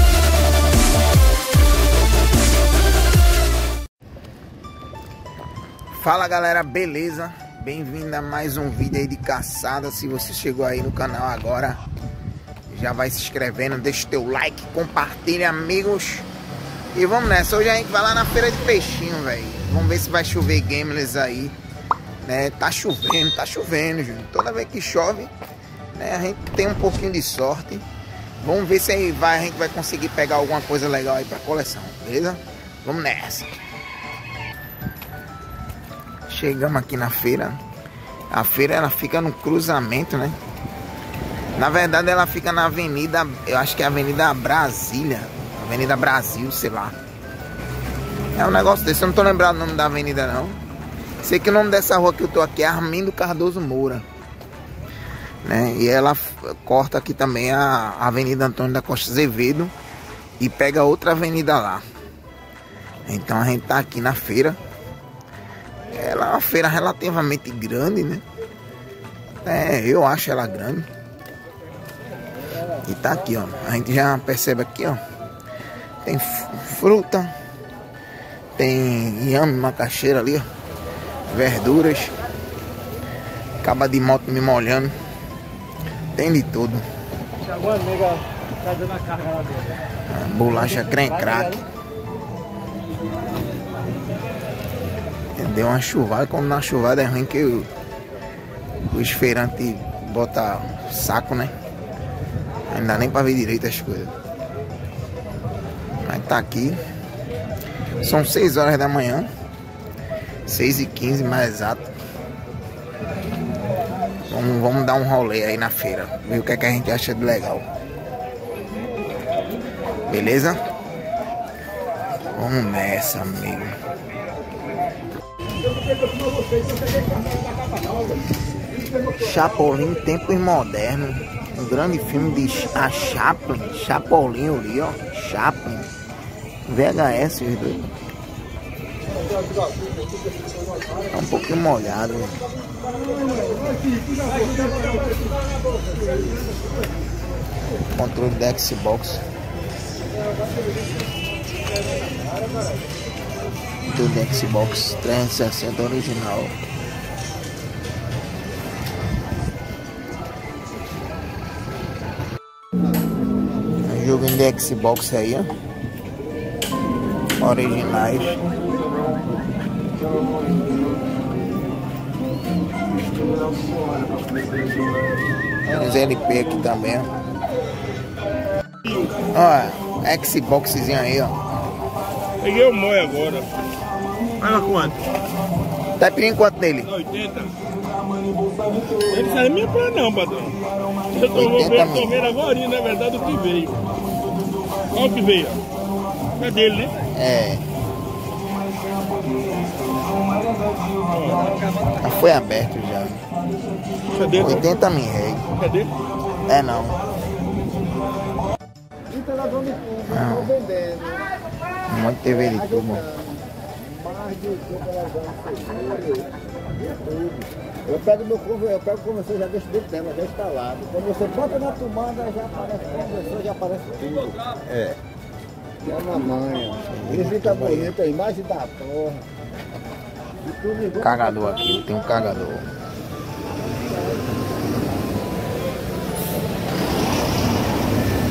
Fala galera, beleza? Bem-vindo a mais um vídeo aí de caçada. Se você chegou aí no canal agora, já vai se inscrevendo, deixa o teu like, compartilha, amigos. E vamos nessa. Hoje a gente vai lá na feira de peixinho, velho. Vamos ver se vai chover gameless aí. Né? Tá chovendo, tá chovendo, Júlio. Toda vez que chove, né, a gente tem um pouquinho de sorte. Vamos ver se aí vai, a gente vai conseguir pegar alguma coisa legal aí pra coleção, beleza? Vamos nessa. Chegamos aqui na feira. A feira ela fica no cruzamento, né? Na verdade ela fica na avenida, eu acho que é a Avenida Brasília. Avenida Brasil, sei lá. É um negócio desse, eu não tô lembrado o nome da avenida não. Sei que o nome dessa rua que eu tô aqui é Armindo Cardoso Moura. Né? E ela corta aqui também a Avenida Antônio da Costa Azevedo e pega outra avenida lá. Então a gente tá aqui na feira. Ela é uma feira relativamente grande, né? É, eu acho ela grande. E tá aqui, ó. A gente já percebe aqui, ó. Tem fruta. Tem inhame, macaxeira ali, ó. Verduras. Acaba de moto me molhando. Tem de tudo. Bolacha creme crack. Deu uma chuvada, como na chuvada é ruim que o, os feirantes bota saco, né? Não dá nem pra ver direito as coisas. Mas tá aqui. São 6 horas da manhã. 6 e 15 mais exato. Vamos, vamos dar um rolê aí na feira. Ver o que, é que a gente acha de legal. Beleza? Vamos nessa, amigo. Chapolin Tempos Modernos. Um grande filme de a Chaplin. Chapolin ali, ó. Chaplin. VHS, dois. Tá um pouquinho molhado. Controle da Xbox. Do Xbox 360 original. Joguinho de Xbox aí, ó. Originais. Os LP aqui também. Ó, Xboxzinho aí, ó. Peguei o Moi agora. Paga quanto? Tá pedindo quanto nele? 80. Ele é minha pra não, patrão. Eu tô 80 vendo, tô vendo agora, na verdade, o que veio. Qual que veio? É dele, né? É. Já foi aberto já. Cadê? 80 mil reais. Cadê? É não. Então nós vamos, Ah. vendendo. Monte de TV de tubo. Mais de 80 nós vamos tudo. Eu pego meu conversor, eu pego o conversor, já deixo dentro dela, já instalado. Quando você bota na tomada, já aparece o conversor, já aparece tudo. É. Já na manha. Fica bonito, a imagem da. E igual. Cagador aqui, tem um cagador.